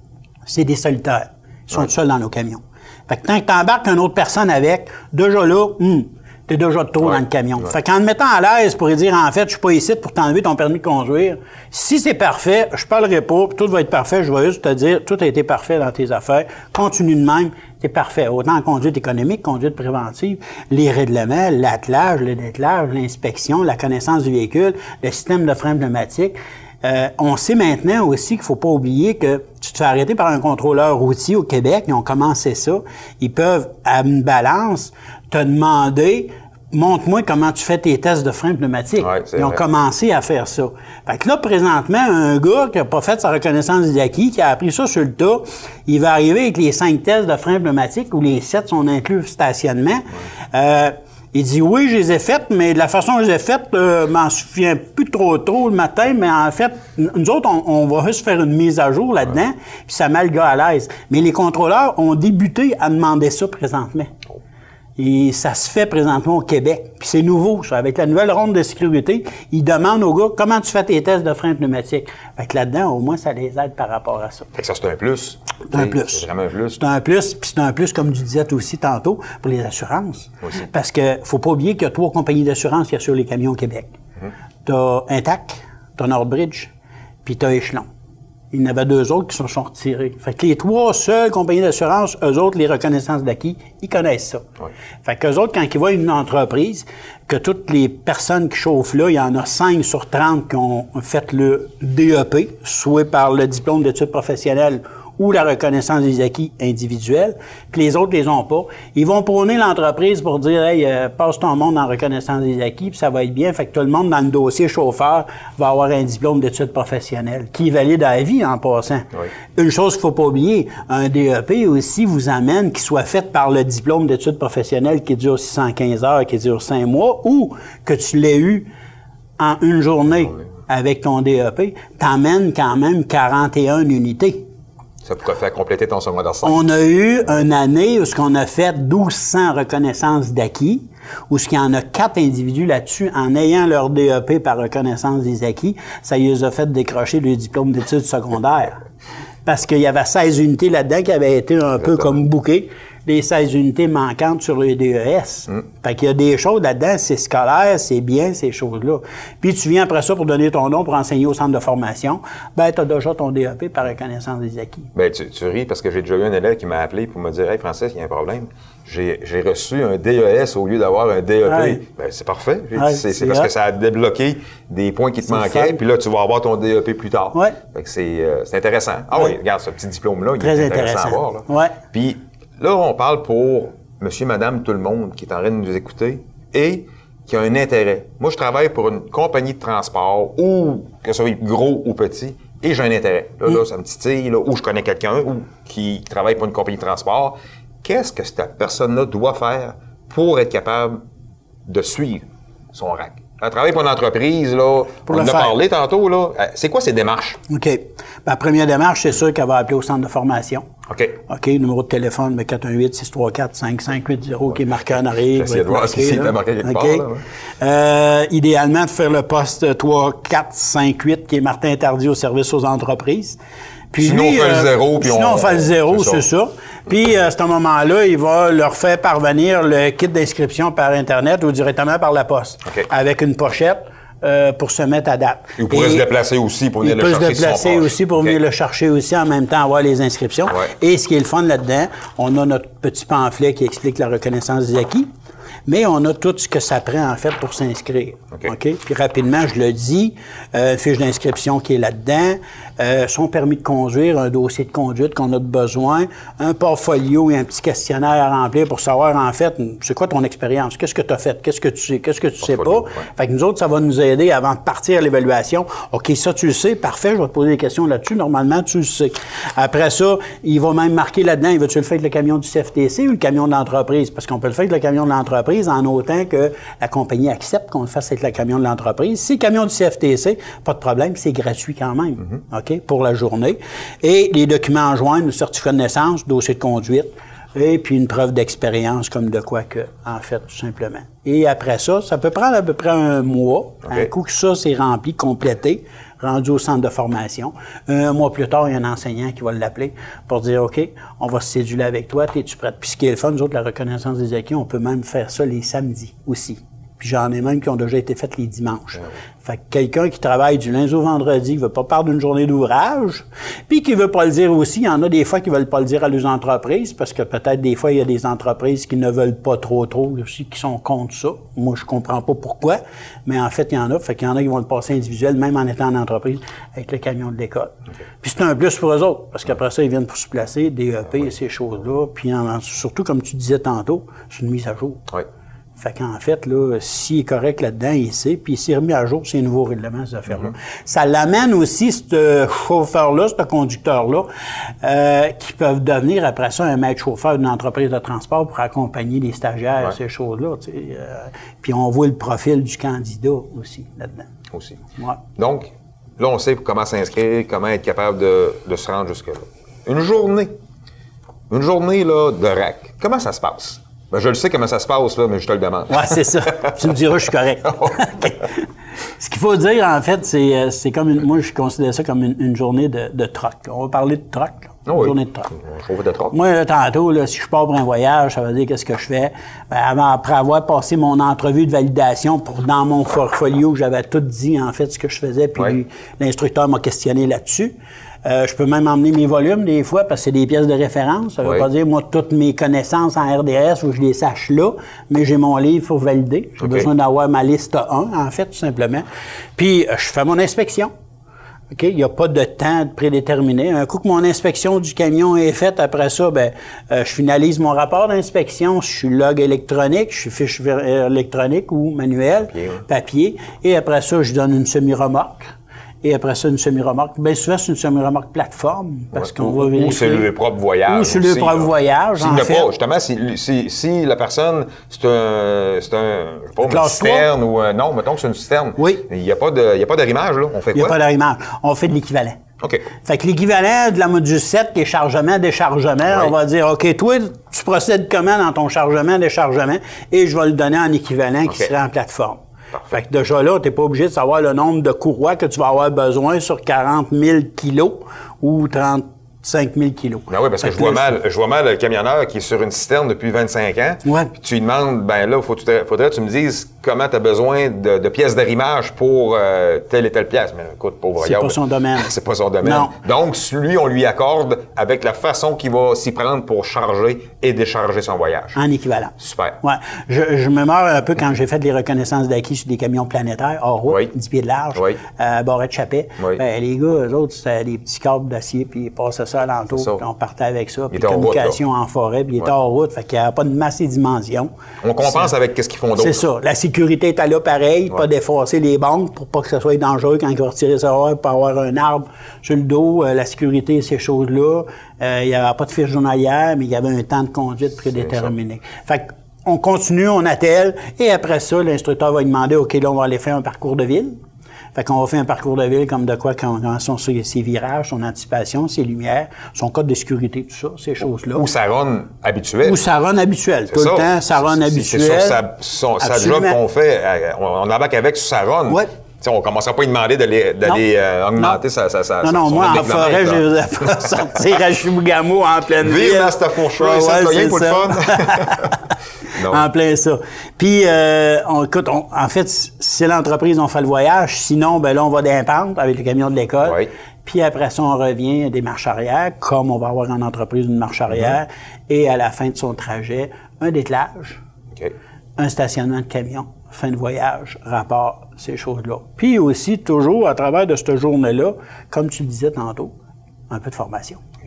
c'est des solitaires. Sont seuls dans nos camions. Fait que tant que tu embarques une autre personne avec, déjà là, hum, t'es déjà de trop Ouais. dans le camion. Ouais. Fait qu'en le mettant à l'aise pour dire, en fait, je suis pas ici pour t'enlever ton permis de conduire, si c'est parfait, je parlerai pas, puis tout va être parfait, je vais juste te dire, tout a été parfait dans tes affaires, continue de même, t'es parfait. Autant en conduite économique, conduite préventive, les règlements, l'attelage, le dételage, l'inspection, la connaissance du véhicule, le système de frein pneumatique, euh, on sait maintenant aussi qu'il faut pas oublier que tu te fais arrêter par un contrôleur routier au Québec, ils ont commencé ça. Ils peuvent, à une balance, te demander montre-moi comment tu fais tes tests de frein pneumatique. Ouais, Ils ont vrai. commencé à faire ça. Fait que là, présentement, un gars qui a pas fait sa reconnaissance des acquis, qui a appris ça sur le tas, il va arriver avec les cinq tests de frein pneumatique où les sept sont inclus stationnement. Euh, il dit oui, je les ai faites, mais de la façon que je les ai faites, euh, m'en souviens plus trop trop le matin, mais en fait, nous autres, on, on va juste faire une mise à jour là-dedans, puis ça met le gars à l'aise. Mais les contrôleurs ont débuté à demander ça présentement. Et ça se fait présentement au Québec. Puis c'est nouveau, ça. Avec la nouvelle ronde de sécurité, ils demandent aux gars comment tu fais tes tests de frein pneumatique. Fait que là-dedans, au moins, ça les aide par rapport à ça. Fait que ça, c'est un plus. C'est un plus. C'est vraiment un plus. C'est un plus, puis c'est un plus, comme tu disais aussi tantôt, pour les assurances. Aussi. Parce que faut pas oublier qu'il y a trois compagnies d'assurance qui assurent les camions au Québec. Tu as Intac, tu as Nordbridge, puis tu as Échelon. Il y en avait deux autres qui se sont retirés. Fait que les trois seules compagnies d'assurance, eux autres, les reconnaissances d'acquis, ils connaissent ça. Ouais. Fait qu'eux autres, quand ils voient une entreprise, que toutes les personnes qui chauffent là, il y en a 5 sur 30 qui ont fait le DEP, soit par le diplôme d'études professionnelles ou la reconnaissance des acquis individuels, puis les autres les ont pas. Ils vont prôner l'entreprise pour dire Hey, euh, passe ton monde en reconnaissance des acquis, puis ça va être bien. Fait que tout le monde dans le dossier chauffeur va avoir un diplôme d'études professionnelles, qui est valide à la vie en passant. Oui. Une chose qu'il faut pas oublier, un DEP aussi vous amène qu'il soit fait par le diplôme d'études professionnelles qui dure 615 heures, qui dure 5 mois, ou que tu l'aies eu en une journée avec ton DEP, t'amène quand même 41 unités. Ça pourrait faire compléter ton secondaire 5. On a eu une année où ce qu'on a fait 1200 reconnaissances d'acquis, où ce qu'il y en a quatre individus là-dessus, en ayant leur DEP par reconnaissance des acquis, ça les a fait décrocher le diplôme d'études secondaires. Parce qu'il y avait 16 unités là-dedans qui avaient été un peu comme bouquées, les 16 unités manquantes sur le DES. Fait qu'il y a des choses là-dedans, c'est scolaire, c'est bien, ces choses-là. Puis tu viens après ça pour donner ton nom pour enseigner au centre de formation, ben tu as déjà ton DEP par reconnaissance des acquis. Ben, tu, tu ris parce que j'ai déjà eu un élève qui m'a appelé pour me dire Hey, Francis, il y a un problème. J'ai reçu un DES au lieu d'avoir un DEP. Ouais. Ben, c'est parfait. Ouais, c'est parce que ça a débloqué des points qui te manquaient, puis là, tu vas avoir ton DEP plus tard. Ouais. Fait que c'est euh, c'est intéressant. Ah oui, regarde, ce petit diplôme-là, il est intéressant, à intéressant. voir. Là. Ouais. Puis là, on parle pour monsieur, madame, tout le monde qui est en train de nous écouter et qui a un intérêt. Moi, je travaille pour une compagnie de transport ou que ce soit gros ou petit et j'ai un intérêt. Là, Mm. là, ça me titille, là, ou je connais quelqu'un ou qui travaille pour une compagnie de transport. Qu'est-ce que cette personne-là doit faire pour être capable de suivre son RAC? Elle travaille pour une entreprise, là. Pour on en a parlé tantôt, là. Euh, C'est quoi ces démarches? OK. La première démarche, c'est sûr qu'elle va appeler au centre de formation. OK. OK, numéro de téléphone, le 418-634-5580 qui est marqué en arrière. J'essaie de voir si c'est marqué quelque part, là, ouais. Euh, idéalement, de faire le poste 3458 qui est Martin Tardy au service aux entreprises. Puis Sinon, lui, on fait le euh, zéro, puis sinon, on- on fait le zéro, c'est ça. Puis, euh, à ce moment-là, il va leur faire parvenir le kit d'inscription par Internet ou directement par la poste. OK. Avec une pochette euh, pour se mettre à date. Il pourrait se déplacer aussi pour venir il le peut chercher se si son déplacer aussi pour OK. venir le chercher aussi en même temps, avoir les inscriptions. Ouais. Et ce qui est le fun là-dedans, on a notre petit pamphlet qui explique la reconnaissance des acquis, mais on a tout ce que ça prend en fait pour s'inscrire. OK. Puis rapidement, je le dis, euh, fiche d'inscription qui est là-dedans, euh, son permis de conduire, un dossier de conduite qu'on a de besoin, un portfolio et un petit questionnaire à remplir pour savoir en fait, c'est quoi ton expérience, qu'est-ce que tu as fait, qu'est-ce que tu sais, qu'est-ce que tu sais pas? Ouais. Fait que nous autres, ça va nous aider avant de partir à l'évaluation. OK, ça, tu le sais. Parfait, je vais te poser des questions là-dessus. Normalement, tu le sais. Après ça, il va même marquer là-dedans, il va-tu le faire avec le camion du CFTC ou le camion de l'entreprise? Parce qu'on peut le faire avec le camion de l'entreprise en autant que la compagnie accepte qu'on le fasse avec le camion de l'entreprise. Si le camion du CFTC, pas de problème, c'est gratuit quand même. OK, pour la journée. Et les documents en joindre, le certificat de naissance, dossier de conduite, et puis une preuve d'expérience comme de quoi que, en fait, tout simplement. Et après ça, ça peut prendre à peu près un mois. Un coup que ça, c'est rempli, complété, rendu au centre de formation. Un mois plus tard, il y a un enseignant qui va l'appeler pour dire, OK, on va se céduler avec toi, es-tu prête? Puis ce qui est le fun, nous autres, la reconnaissance des acquis, on peut même faire ça les samedis aussi. Puis j'en ai même qui ont déjà été faites les dimanches. Fait que quelqu'un qui travaille du lundi au vendredi, qui veut pas perdre une journée d'ouvrage, puis qui veut pas le dire aussi, il y en a des fois qui veulent pas le dire à leurs entreprises, parce que peut-être des fois, il y a des entreprises qui ne veulent pas trop trop aussi, qui sont contre ça. Moi, je comprends pas pourquoi, mais en fait, il y en a. Fait qu'il y en a qui vont le passer individuel, même en étant en entreprise, avec le camion de l'école. Puis c'est un plus pour eux autres, parce qu'après ça, ils viennent pour se placer, DEP et ces choses-là. Puis en- surtout, comme tu disais tantôt, c'est une mise à jour. Oui. Fait qu'en fait, là, s'il est correct là-dedans, il sait, puis il s'est remis à jour ces nouveaux règlements, ces affaires-là. Mm-hmm. Ça l'amène aussi, ce chauffeur-là, ce conducteur-là, euh, qui peuvent devenir après ça un maître chauffeur d'une entreprise de transport pour accompagner les stagiaires, ces choses-là. tu sais, euh, puis on voit le profil du candidat aussi là-dedans. aussi. Ouais. Donc, là, on sait comment s'inscrire, comment être capable de, de se rendre jusque-là. Une journée, une journée là, de RAC, comment ça se passe? Ben, je le sais comment ça se passe, là, mais je te le demande. Ouais, c'est ça. tu me diras, je suis correct. Ce qu'il faut dire, en fait, c'est, euh, c'est comme une, moi, je considère ça comme une, une journée de, de troc. On va parler de troc. oui. journée de troc. On de trop. Moi, là, tantôt, là, si je pars pour un voyage, ça veut dire qu'est-ce que je fais? Ben, avant, après avoir passé mon entrevue de validation pour dans mon portfolio, j'avais tout dit, en fait, ce que je faisais, puis Oui. l'instructeur m'a questionné là-dessus. Euh, je peux même emmener mes volumes des fois parce que c'est des pièces de référence. Ça veut Oui. pas dire, moi, toutes mes connaissances en RDS, que je les sache là, mais j'ai mon livre pour valider. J'ai besoin d'avoir ma liste 1, en fait, tout simplement. Puis, euh, je fais mon inspection. OK? Il n'y a pas de temps prédéterminé. Un coup que mon inspection du camion est faite, après ça, ben, euh, je finalise mon rapport d'inspection. Je suis log électronique, je suis fiche euh, électronique ou manuel, Papier, papier. Et après ça, je donne une semi-remorque. Et après ça, une semi-remorque. Bien souvent, c'est une semi-remorque plateforme parce qu'on va Ou vérifier. c'est le propre voyage. Ou c'est le propre voyage, en fait. pas, justement, si, si, si la personne, c'est un, c'est un, je sais pas, une Classe citerne ou un, non, mettons que c'est une citerne. Oui. Il n'y a pas de, il y a pas d'arrimage, là. On fait Il n'y a quoi? pas d'arrimage. On fait de l'équivalent. OK. Fait que l'équivalent de la module 7, qui est chargement, déchargement, Oui. on va dire, OK, toi, tu procèdes comment dans ton chargement, déchargement, et je vais le donner en équivalent qui serait en plateforme. Fait que déjà là, tu n'es pas obligé de savoir le nombre de courroies que tu vas avoir besoin sur 40 000 kilos ou 35 000 kilos. Ben oui, parce que je vois mal, je vois mal le camionneur qui est sur une citerne depuis 25 ans. Ouais. Puis tu lui demandes, ben là, faut, faudrait que tu me dises comment tu as besoin de, de pièces d'arrimage pour euh, telle et telle pièce. Mais écoute, pauvre C'est pas son domaine. c'est pas son domaine. Non. Donc, lui, on lui accorde avec la façon qu'il va s'y prendre pour charger et décharger son voyage. En équivalent. Super. Ouais. Je, je me meurs un peu quand j'ai fait les reconnaissances d'acquis sur des camions planétaires, hors route, Oui. 10 pieds de large, Oui. euh, barrette. Oui. Ben, les gars, eux autres, c'était des petits câbles d'acier, puis ils passaient ça alentour, C'est ça. puis on partait avec ça, puis était en route, communication en forêt, puis il était Ouais. en route, fait qu'il n'y avait pas de masse et dimension. On compense avec qu'est-ce qu'ils font d'autre. C'est ça. La sécurité était là pareil, pas défoncer les banques pour pas que ça soit dangereux quand il va retirer ça pour avoir un arbre sur le dos, euh, la sécurité, ces choses-là. Euh, il n'y avait pas de fiche journalière, mais il y avait un temps de conduite prédéterminé. Fait on continue, on attelle, et après ça, l'instructeur va lui demander, OK, là, on va aller faire un parcours de ville. Fait qu'on va faire un parcours de ville comme de quoi quand, quand sont ses, ses virages, son anticipation, ses lumières, son code de sécurité, tout ça, ces choses-là. Ou sa run habituelle. Ou sa run habituelle. Tout le temps, sa run habituelle. C'est sur sa, son- sa job qu'on fait. euh, On, on embarque avec sur sa run. Ouais. On ne commencera pas à lui demander d'aller Non. euh, augmenter Non. sa, sa, sa, Non, non, son moi, en forêt, je fait sortir à Chibougamau en pleine ville. Vive dans cette fourche-là, Ouais, ça, ouais, c'est pour le fun. non. En plein ça. Puis, euh, on, écoute, on- en fait, c'est l'entreprise, on fait le voyage. Sinon, ben là, on va d'impente avec le camion de l'école. Oui. Puis après ça, on revient des marches arrière, comme on va avoir en entreprise une marche arrière. Et à la fin de son trajet, un dételage, un stationnement de camion, fin de voyage, rapport, ces choses-là. Puis aussi, toujours, à travers de cette journée-là, comme tu le disais tantôt, un peu de formation,